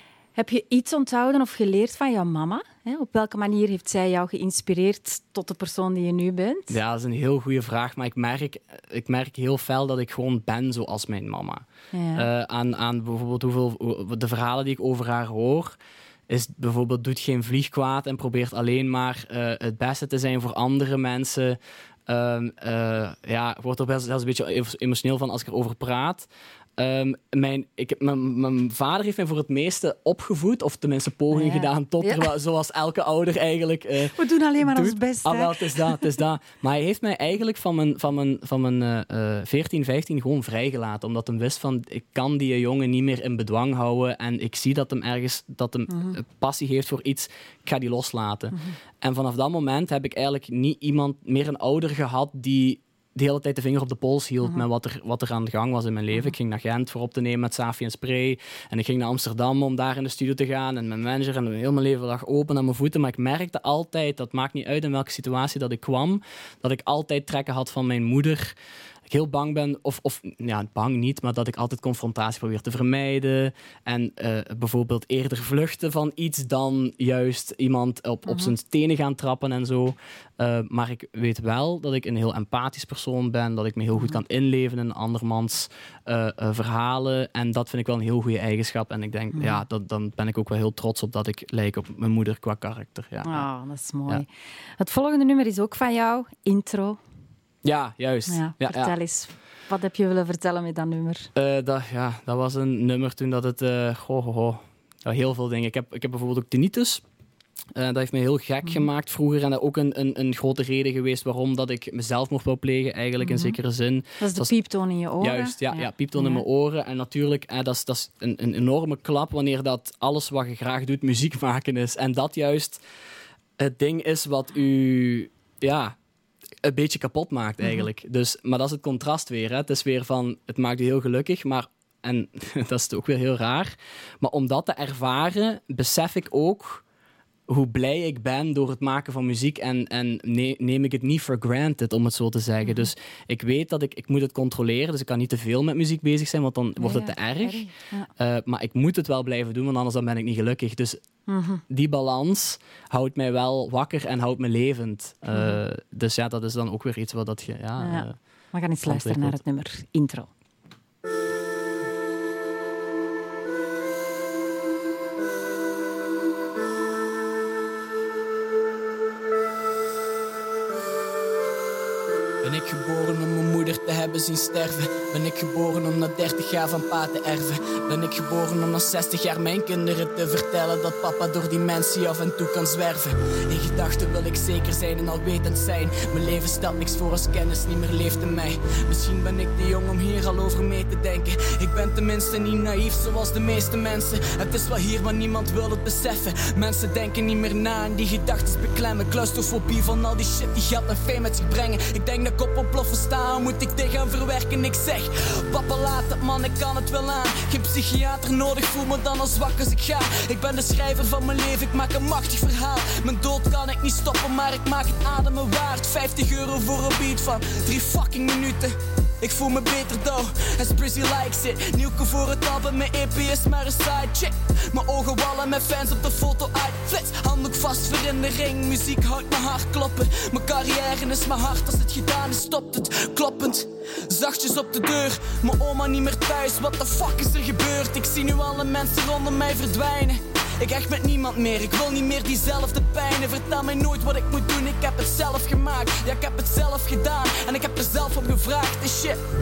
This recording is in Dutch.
Heb je iets onthouden of geleerd van jouw mama? Op welke manier heeft zij jou geïnspireerd tot de persoon die je nu bent? Ja, dat is een heel goede vraag. Maar ik merk, ik merk heel fel dat ik gewoon ben zoals mijn mama. Ja. Uh, aan, aan bijvoorbeeld hoeveel, de verhalen die ik over haar hoor is bijvoorbeeld doet geen vlieg kwaad en probeert alleen maar uh, het beste te zijn voor andere mensen. Uh, uh, ja, ik word er best zelfs een beetje emotioneel van als ik erover praat. Um, mijn, ik, mijn, mijn, vader heeft mij voor het meeste opgevoed, of tenminste pogingen gedaan, tot er, zoals elke ouder eigenlijk. Uh, We doen alleen maar ons best. Ah, wel, het is dat, het is dat. Maar hij heeft mij eigenlijk van mijn, van mijn, van mijn uh, 14, 15 gewoon vrijgelaten, omdat hij wist van ik kan die jongen niet meer in bedwang houden en ik zie dat hem ergens dat hem mhm. passie heeft voor iets, ik ga die loslaten. Mhm. En vanaf dat moment heb ik eigenlijk niet iemand meer een ouder gehad die de hele tijd de vinger op de pols hield met wat er, wat er aan de gang was in mijn leven. Ik ging naar Gent voor op te nemen met Safi en Spray. En ik ging naar Amsterdam om daar in de studio te gaan. En mijn manager en heel mijn leven lag open aan mijn voeten. Maar ik merkte altijd, dat maakt niet uit in welke situatie dat ik kwam, dat ik altijd trekken had van mijn moeder ik heel bang ben, of, of ja, bang niet, maar dat ik altijd confrontatie probeer te vermijden. En uh, bijvoorbeeld eerder vluchten van iets dan juist iemand op, op mhm. zijn tenen gaan trappen en zo. Uh, maar ik weet wel dat ik een heel empathisch persoon ben, dat ik me heel goed mhm. kan inleven in andermans uh, verhalen. En dat vind ik wel een heel goede eigenschap. En ik denk, mhm. ja, dat, dan ben ik ook wel heel trots op dat ik lijk op mijn moeder qua karakter. Ja, oh, dat is mooi. Het volgende nummer is ook van jou, intro. Ja, juist. Ja, vertel eens. Wat heb je willen vertellen met dat nummer? Uh, dat, ja, dat was een nummer toen dat het... Uh, goh, goh, goh. heel veel dingen. Ik heb, ik heb bijvoorbeeld ook tinnitus. Uh, dat heeft me heel gek mhm. gemaakt vroeger. En dat ook een, een, een, grote reden geweest waarom dat ik mezelf mocht wou plegen, eigenlijk in mhm. zekere zin. Dat is de pieptoon in je oren. Juist, ja, ja. pieptoon in mijn oren. En natuurlijk, eh, dat is, dat is een, een enorme klap wanneer dat alles wat je graag doet muziek maken is. En dat juist het ding is wat u... Ja, een beetje kapot maakt mhm. eigenlijk. dus, maar dat is het contrast weer. Hè. Het is weer van, het maakt je heel gelukkig, maar en dat is ook weer heel raar. Maar om dat te ervaren, besef ik ook hoe blij ik ben door het maken van muziek. En, en neem ik het niet for granted, om het zo te zeggen. Mhm. Dus ik weet dat ik, ik moet het controleren. Dus ik kan niet te veel met muziek bezig zijn, want dan wordt het te erg. Eh, maar ik moet het wel blijven doen, want anders dan ben ik niet gelukkig. Dus mhm. die balans houdt mij wel wakker en houdt me levend. Uh, mm Dus ja, dat is dan ook weer iets wat dat je... Ja, ja. Uh, We gaan eens luisteren naar het nummer intro. Ben ik geboren om mijn moeder te hebben zien sterven? Ben ik geboren om na 30 jaar van pa te erven? Ben ik geboren om na 60 jaar mijn kinderen te vertellen dat papa door dimensie af en toe kan zwerven? In gedachten wil ik zeker zijn en alwetend zijn. Mijn leven stelt niks voor als kennis niet meer leeft in mij. Misschien ben ik te jong om hier al over mee te denken. Ik ben tenminste niet naïef zoals de meeste mensen. Het is wel hier, maar niemand wil het beseffen. Mensen denken niet meer na en die gedachten beklemmen. Claustrofobie van al die shit die geld en fame met zich brengen. Ik denk dat kop ontploffen staan, moet ik tegen verwerken. Ik zeg, papa laat het man, ik kan het wel aan. Geen psychiater nodig, voel me dan als zwak als ik ga. Ik ben de schrijver van mijn leven, ik maak een machtig verhaal. Mijn dood kan ik niet stoppen, maar ik maak het ademen waard. 50 euro voor een beat van drie fucking minuten. Ik voel me beter though, as Brizzy likes it. Nieuwke voor het album, mijn EP is maar een side chick. Mijn ogen wallen met fans op de foto uit. Flits, handdoek vast voor in de ring. Muziek houdt mijn hart kloppen. Mijn carrière is mijn hart, als het gedaan is, stopt het. Kloppend, zachtjes op de deur. Mijn oma niet meer thuis, wat de fuck is er gebeurd? Ik zie nu alle mensen rondom mij verdwijnen. Ik echt met niemand meer, ik wil niet meer diezelfde pijn. vertel mij nooit wat ik moet doen, ik heb het zelf gemaakt. Ja, ik heb het zelf gedaan en ik heb er zelf op gevraagd. En shit,